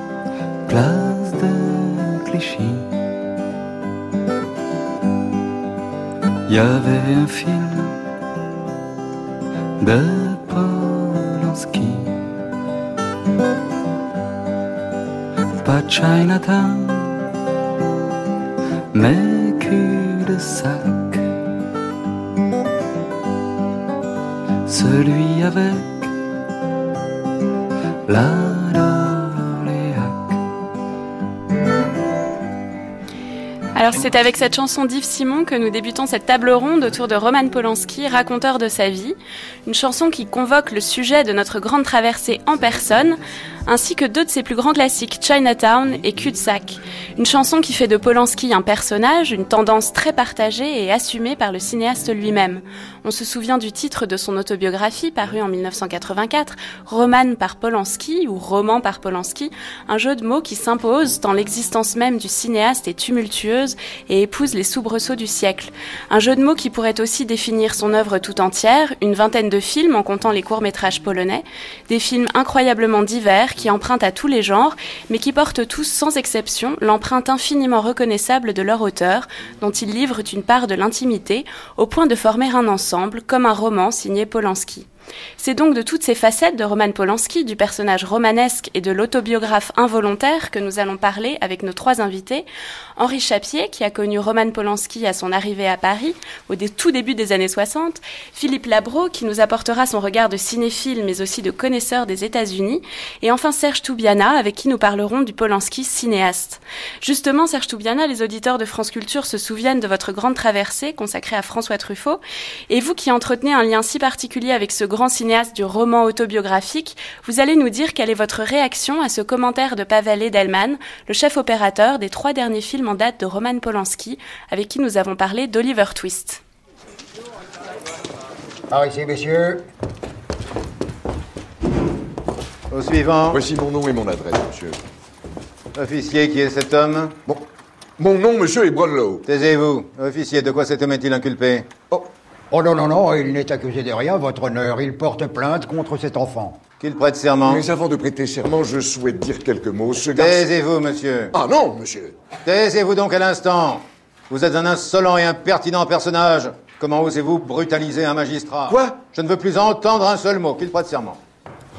place de Clichy. Il y avait un film de Polanski. Pas Chinatown, mais cul-de-sac. Celui avec Alors c'est avec cette chanson d'Yves Simon que nous débutons cette table ronde autour de Roman Polanski, raconteur de sa vie. Une chanson qui convoque le sujet de notre grande traversée en personne, ainsi que deux de ses plus grands classiques, Chinatown et Cul-de-sac. Une chanson qui fait de Polanski un personnage, une tendance très partagée et assumée par le cinéaste lui-même. On se souvient du titre de son autobiographie paru en 1984, Roman par Polanski ou Roman par Polanski, un jeu de mots qui s'impose tant l'existence même du cinéaste est tumultueuse et épouse les soubresauts du siècle. Un jeu de mots qui pourrait aussi définir son œuvre tout entière, une vingtaine de films en comptant les courts-métrages polonais, des films incroyablement divers qui empruntent à tous les genres, mais qui portent tous sans exception l'empreinte infiniment reconnaissable de leur auteur, dont ils livrent une part de l'intimité, au point de former un ensemble, comme un roman signé Polanski. C'est donc de toutes ces facettes de Roman Polanski, du personnage romanesque et de l'autobiographe involontaire que nous allons parler avec nos trois invités. Henri Chapier, qui a connu Roman Polanski à son arrivée à Paris, au tout début des années 60. Philippe Labro, qui nous apportera son regard de cinéphile, mais aussi de connaisseur des États-Unis. Et enfin Serge Toubiana, avec qui nous parlerons du Polanski cinéaste. Justement, Serge Toubiana, les auditeurs de France Culture se souviennent de votre grande traversée consacrée à François Truffaut. Et vous qui entretenez un lien si particulier avec ce grand cinéaste du roman autobiographique, vous allez nous dire quelle est votre réaction à ce commentaire de Pavel Edelman, le chef opérateur des trois derniers films en date de Roman Polanski, avec qui nous avons parlé d'Oliver Twist. Par ici, messieurs. Au suivant. Voici mon nom et mon adresse, monsieur. Officier, qui est cet homme? Bon. Mon nom, monsieur, est Brownlow. Taisez-vous. Officier, de quoi cet homme est-il inculpé? Oh, Oh non, non, non, il n'est accusé de rien, votre honneur. Il porte plainte contre cet enfant. Qu'il prête serment. mais avant de prêter serment, je souhaite dire quelques mots. Ce garçon... Taisez-vous, monsieur. Ah non, monsieur. Taisez-vous donc à l'instant. Vous êtes un insolent et impertinent personnage. Comment osez-vous brutaliser un magistrat? Quoi? Je ne veux plus entendre un seul mot. Qu'il prête serment.